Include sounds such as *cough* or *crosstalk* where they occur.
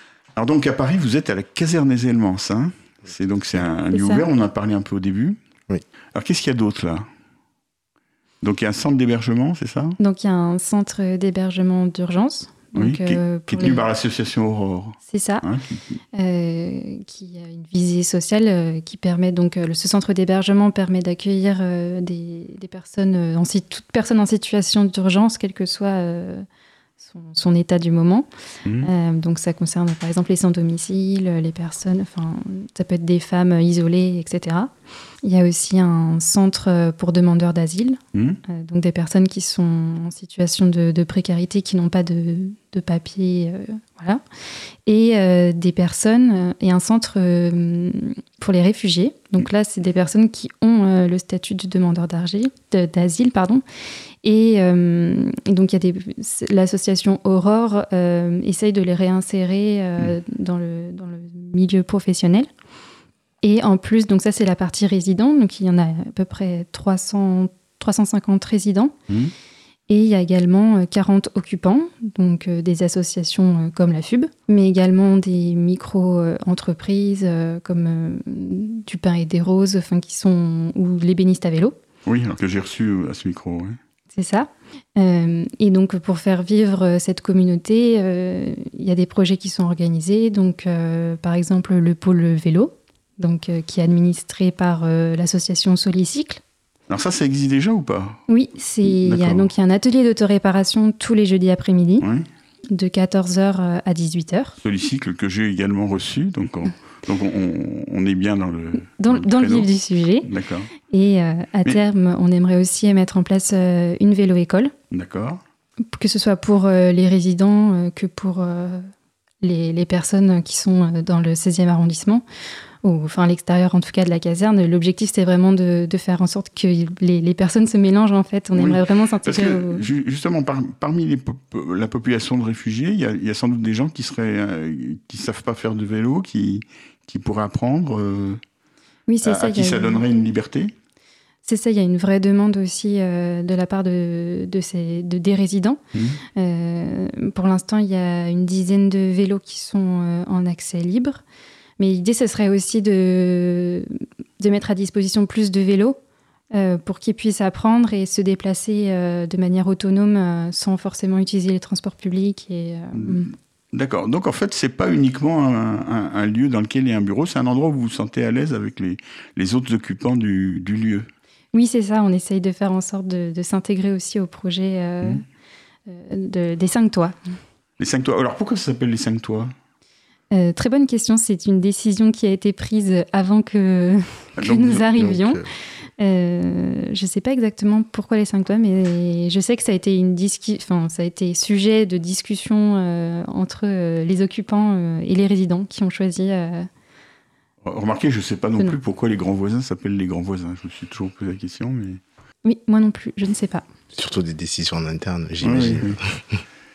Alors donc à Paris, vous êtes à la caserne des Allemands, hein C'est donc c'est un lieu ouvert, on en a parlé un peu au début. Oui. Alors qu'est-ce qu'il y a d'autre là? Donc il y a un centre d'hébergement, c'est ça? Donc il y a un centre d'hébergement d'urgence. Oui, qui, euh, qui est pour tenu les- par l'association Aurore. C'est ça. hein, qui- euh, qui a une visée sociale euh, qui permet donc euh, ce centre d'hébergement permet d'accueillir euh, des, des personnes euh, en si- toute personne en situation d'urgence quel que soit euh, son, son état du moment Mhm. Euh, donc ça concerne par exemple les sans domicile les personnes enfin ça peut être des femmes euh, isolées etc il y a aussi un centre euh, pour demandeurs d'asile Mhm. euh, donc des personnes qui sont en situation de, de précarité, qui n'ont pas de, de papier, euh, voilà, et euh, des personnes et un centre pour les réfugiés. Donc là, c'est des personnes qui ont le statut de demandeur d'asile, pardon. Et, et donc il y a des l'association Aurore essaye de les réinsérer dans le dans le milieu professionnel. Et en plus, donc ça c'est la partie résident, donc il y en a à peu près 300, 350 résidents. Mhm. Et il y a également euh, 40 occupants, donc euh, des associations euh, comme la FUB, mais également des micro-entreprises euh, comme euh, du pain et des roses, enfin qui sont ou l'ébéniste à vélo. Oui, alors que j'ai reçu euh, à ce micro. ouais. C'est ça. Euh, et donc, pour faire vivre euh, cette communauté, euh, il y a des projets qui sont organisés. Donc, euh, par exemple, le pôle vélo, donc, euh, qui est administré par euh, l'association Solicycle. Alors ça, ça existe déjà ou pas? Oui, c'est il y a donc il y a un atelier d'autoréparation tous les jeudis après-midi Oui. de 14h à 18h. Polycycle que j'ai également reçu, donc on, donc on, on est bien dans le. Dans, le dans le créneau. vif du sujet. D'accord, Et euh, à Mais- terme, on aimerait aussi mettre en place euh, une vélo-école. d'accord. que ce soit pour euh, les résidents euh, que pour euh, les, les personnes qui sont euh, dans le 16e arrondissement, ou enfin à l'extérieur en tout cas de la caserne. L'objectif, c'est vraiment de, de faire en sorte que les, les personnes se mélangent en fait. On Oui, aimerait vraiment s'intégrer au... ju- justement, par- parmi les pop- la population de réfugiés, il y, a, il y a sans doute des gens qui seraient euh, qui savent pas faire de vélo, qui qui pourraient apprendre, euh, Oui, c'est à, ça. à qui a ça donnerait une liberté. C'est ça, il y a une vraie demande aussi euh, de la part de, de ces, de, des résidents. Mhm. Euh, pour l'instant, il y a une dizaine de vélos qui sont euh, en accès libre. Mais l'idée, ce serait aussi de, de mettre à disposition plus de vélos euh, pour qu'ils puissent apprendre et se déplacer euh, de manière autonome euh, sans forcément utiliser les transports publics. Et, euh, Mhm. D'accord. Donc en fait, c'est pas uniquement un, un- un lieu dans lequel il y a un bureau, c'est un endroit où vous vous sentez à l'aise avec les, les autres occupants du, du lieu. Oui, c'est ça. On essaye de faire en sorte de, de s'intégrer aussi au projet euh, Mhm. euh, de- des cinq toits. Les cinq toits. Alors pourquoi ça s'appelle les cinq toits? Euh, très bonne question. C'est une décision qui a été prise avant que, que Donc, nous arrivions. Donc, euh, je ne sais pas exactement pourquoi les cinq toits, mais je sais que ça a été une discu- enfin, ça a été sujet de discussion euh, entre les occupants et les résidents qui ont choisi. Euh, Remarquez, je sais pas non Non. plus pourquoi les grands voisins s'appellent les grands voisins. Je me suis toujours posé la question, mais. Oui, moi non plus, je ne sais pas. surtout des décisions en interne, j'imagine. Oui, oui. *laughs*